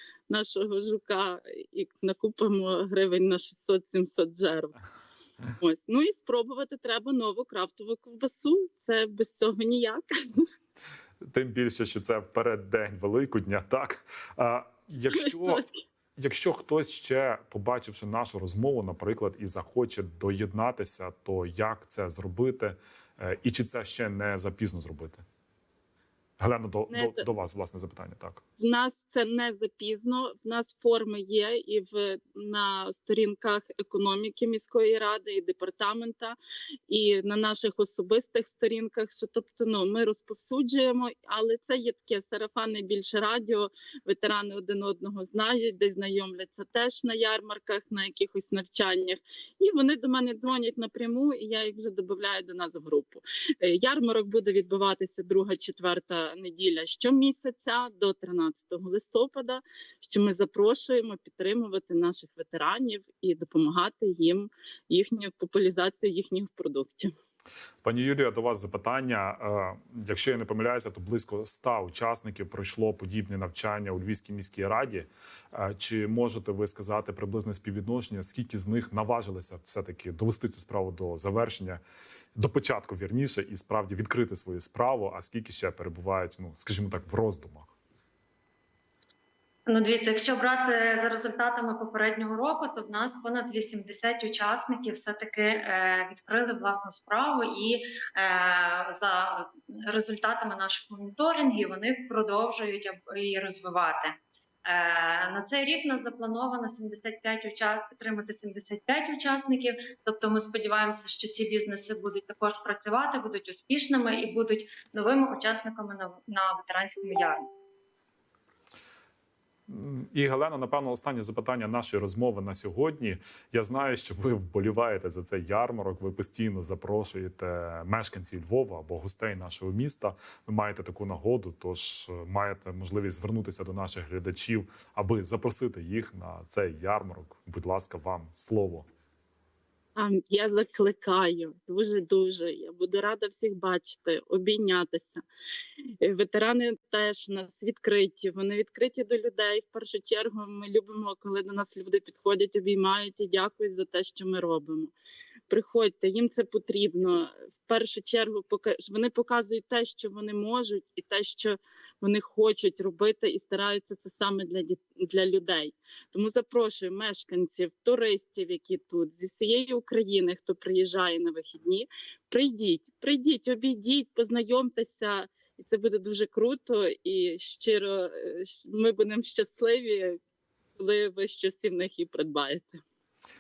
нашого жука, і накупимо гривень на 600-700 жерв. Ось ну і спробувати треба нову крафтову ковбасу. Це без цього ніяк. Тим більше, що це в переддень Великодня. Так а, якщо, якщо хтось ще побачивши нашу розмову, наприклад, і захоче доєднатися, то як це зробити, Е, і чи це ще не запізно зробити? Галено, до, Не до, до вас власне запитання. Так. В нас це не запізно. В нас форми є і в на сторінках економіки міської ради і департамента, і на наших особистих сторінках. Що тобто, ну ми розповсюджуємо, але це є таке сарафанне більше радіо. Ветерани один одного знають, де знайомляться теж на ярмарках, на якихось навчаннях. І вони до мене дзвонять напряму, і я їх вже додаю до нас в групу. Е, Ярмарок буде відбуватися друга, четверта неділя щомісяця до 13 листопада. Що ми запрошуємо підтримувати наших ветеранів і допомагати їм їхню популяризацію їхніх продуктів. Пані Юлія, до вас запитання. Е, Якщо я не помиляюся, то близько 100 учасників пройшло подібне навчання у Львівській міській раді. Е, Чи можете ви сказати приблизне співвідношення, скільки з них наважилися все-таки довести цю справу до завершення, до початку вірніше, і справді відкрити свою справу, а скільки ще перебувають, ну скажімо так, в роздумах? Ну, дивіться, якщо брати за результатами попереднього року, то в нас понад 80 учасників все-таки е, відкрили власну справу, і е, за результатами наших моніторингів вони продовжують її розвивати. Е, на цей рік нас заплановано 75 учас... підтримати 75 учасників. Тобто, ми сподіваємося, що ці бізнеси будуть також працювати, будуть успішними і будуть новими учасниками на, на ветеранському ярмарку. І Галена, напевно, останнє запитання нашої розмови на сьогодні. Я знаю, що ви вболіваєте за цей ярмарок. Ви постійно запрошуєте мешканців Львова або гостей нашого міста. Ви маєте таку нагоду, тож е, маєте можливість звернутися до наших глядачів, аби запросити їх на цей ярмарок. Будь ласка, вам слово. Я закликаю дуже дуже. Я буду рада всіх бачити, обійнятися. Е, Ветерани теж у нас відкриті. Вони відкриті до людей. В першу чергу ми любимо, коли до нас люди підходять, обіймають і дякують за те, що ми робимо. Приходьте, їм це потрібно. В першу чергу вони показують те, що вони можуть, і те, що вони хочуть робити, і стараються це саме для для людей. Тому запрошую мешканців, туристів, які тут зі всієї України, хто приїжджає на вихідні. Прийдіть, прийдіть, обійдіть, познайомтеся, і це буде дуже круто. І щиро е, ми будемо щасливі, коли ви щось в них і придбаєте.